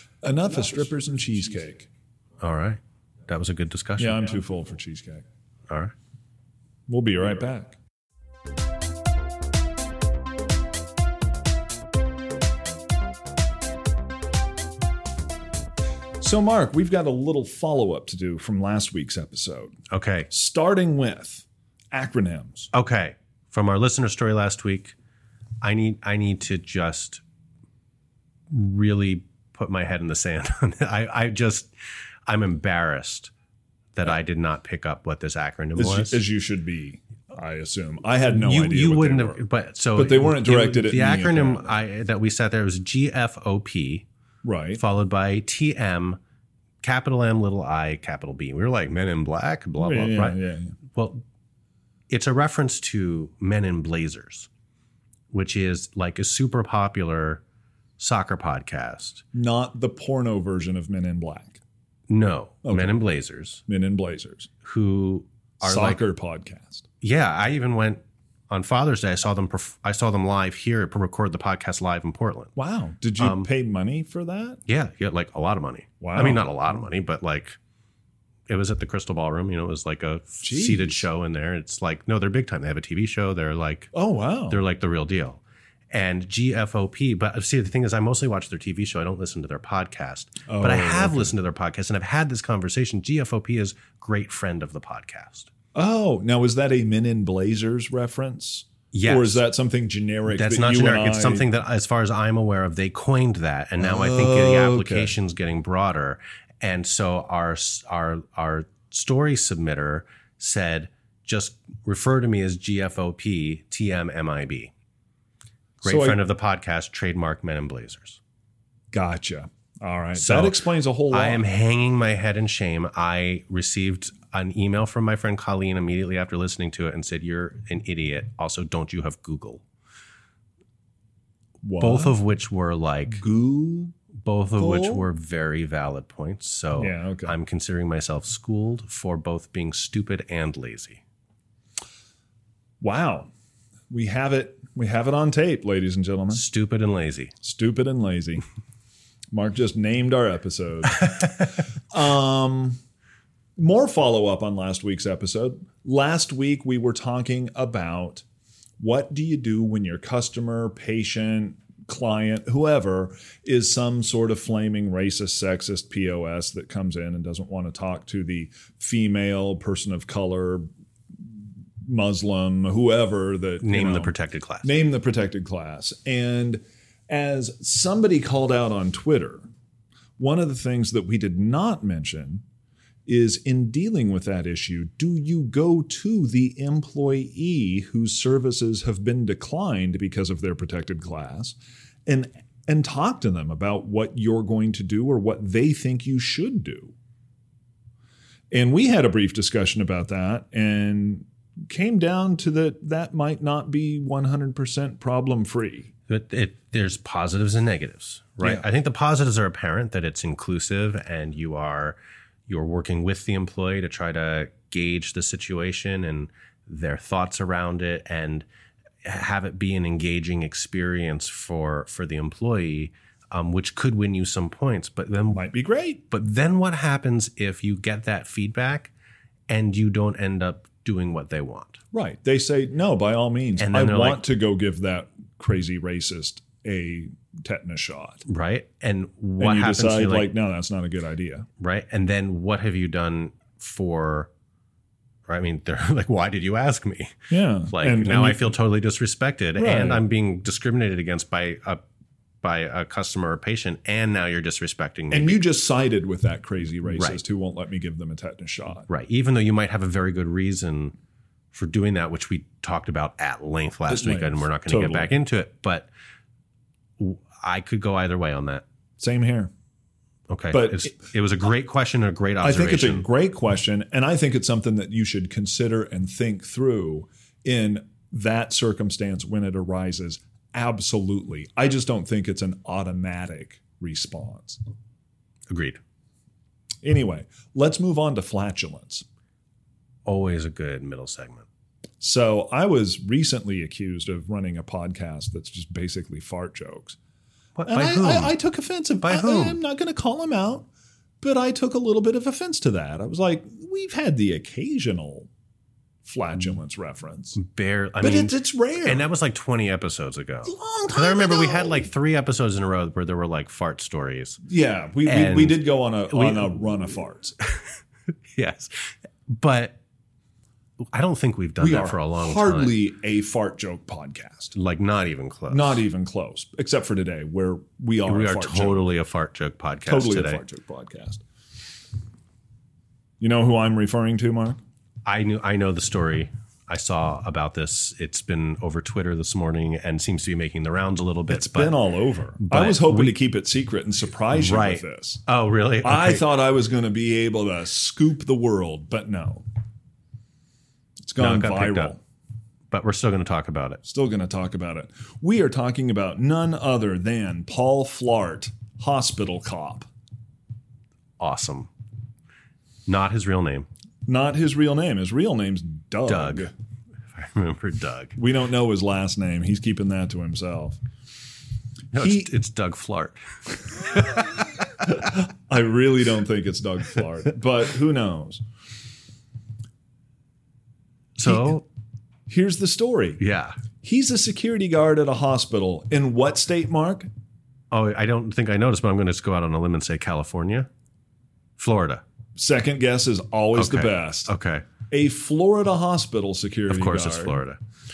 enough of strippers and cheesecake. All right. That was a good discussion. Yeah, I'm too full for cheesecake. All right. We'll be right back. So, Mark, we've got a little follow up to do from last week's episode, Okay. starting with acronyms. Okay. From our listener story last week, I need I need to just really put my head in the sand. on it. I I just I'm embarrassed that I did not pick up what this acronym As was. you, as you should be, I assume. I had no you idea. you what they wouldn't were. have, but so But they weren't it- directed at the me, acronym apparently. I, that we sat there was GFOP Right. followed by TM capital M little I capital B. We were like Men in Black blah blah Yeah, yeah, right. yeah, yeah. Well, it's a reference to Men in Blazers, which is like a super popular soccer podcast. Not the porno version of Men in Black, No, Men in Blazers, Men in Blazers, who are like soccer podcast. yeah. I even went on Father's Day. I saw them. Perf- I saw them live here to record the podcast live in Portland. Wow. Did you Um, pay money for that? Yeah, yeah, like a lot of money. Wow. I mean, not a lot of money, but like it was at the Crystal Ballroom. You know, it was like a seated show in there. It's like no, they're big time. They have a TV show. They're like Oh, wow. They're like the real deal. And GFOP, but uh, see, the thing is, I mostly watch their TV show. I don't listen to their podcast, but I have listened to their podcast and I've had this conversation. GFOP is great friend of the podcast. Oh, now is that a Men in Blazers reference? Yes. Or is that something generic? That's that not you and generic. I- It's something that, as far as I'm aware of, they coined that, and now I think Oh, the application's getting broader. And so our our our story submitter said, just refer to me as GFOP TMMIB. Great So I- friend of the podcast, trademark Men in Blazers. Gotcha. All right. So that explains a whole lot. I am hanging my head in shame. I received an email from my friend Colleen immediately after listening to it and said, You're an idiot. Also, don't you have Google? What? Both of which were like, goo. both of which Google? were very valid points. So Yeah, okay. I'm considering myself schooled for both being stupid and lazy. Wow. We have it. We have it on tape, ladies and gentlemen. Stupid and lazy. Stupid and lazy. Mark just named our episode. um, more follow up on last week's episode. Last week, we were talking about what do you do when your customer, patient, client, whoever is some sort of flaming racist, sexist POS that comes in and doesn't want to talk to the female, person of color, Muslim, whoever that you Name the know, protected class. name the protected class. And as somebody called out on Twitter, one of the things that we did not mention is in dealing with that issue, do you go to the employee whose services have been declined because of their protected class and and talk to them about what you're going to do or what they think you should do? And we had a brief discussion about that and came down to that that might not be 100% problem free. But it, there's positives and negatives, right? Yeah. I think the positives are apparent that it's inclusive and you are you're working with the employee to try to gauge the situation and their thoughts around it and have it be an engaging experience for for the employee. um, which could win you some points. But then, Might be great. but then what happens if you get that feedback and you don't end up doing what they want? Right. They say, no, by all means, And I then want they're like- to go give that crazy racist a tetanus shot. Right. And what and you happens? decide, You're like, no, that's not a good idea. right? And then what have you done for? Right? I mean, they're like, why did you ask me? Yeah. Like And- now and I feel totally disrespected, Right. and I'm being discriminated against by a by a customer or patient, and now you're disrespecting me. And you just sided with that crazy racist Right. who won't let me give them a tetanus shot. right? Even though you might have a very good reason for doing that, which we talked about at length last At week, and length. we're not going to Totally. get back into it, but w- I could go either way on that. Same here. Okay, But it's, it, was a great question, and a great I think it's a observation. great question. And I think it's something that you should consider and think through in that circumstance when it arises. Absolutely. I just don't think it's an automatic response. Agreed. Anyway, let's move on to flatulence. Always a good middle segment. So I was recently accused of running a podcast that's just basically fart jokes. What, And by I, whom? I, I took offense. Of, By I, whom? I'm not going to call him out, but I took a little bit of offense to that. I was like, we've had the occasional flatulence reference, Bare. I but mean, it's, it's rare. and that was like 20 episodes ago. long Because I remember we ago. had like three episodes in a row where there were like fart stories. yeah, we, we, and we did go on a we- on a run of farts. Yes. But I don't think we've done We that are for a long time. hardly a fart joke podcast. Like not even close. Not even close, except for today, where we are We a are fart joke. totally a fart joke podcast totally today. a fart joke podcast. You know who I'm referring to, Mark? I knew I know the story I saw about this. It's been over Twitter this morning and seems to be making the rounds a little bit. It's but- been all over. I but was hoping to keep it secret and surprise you Right. with this. Oh really? I Okay. thought I was going to be able to scoop the world, but no. It's No, gone it got picked viral. up. But we're still gonna talk about it. Still going to talk about it. We are talking about none other than Paul Flart, hospital cop. Awesome. Not his real name. Not his real name. His real name's Doug. Doug. I remember Doug. We don't know his last name. He's keeping that to himself. No, He- it's, it's Doug Flart. I really don't think it's Doug Flart, but who knows? So Here's the story. yeah. He's a security guard at a hospital in what state, Mark? Oh, I don't think I noticed, but I'm going to just go out on a limb and say California, Florida. Second guess is always the Okay. best. Okay, A Florida hospital security of course it's guard Florida.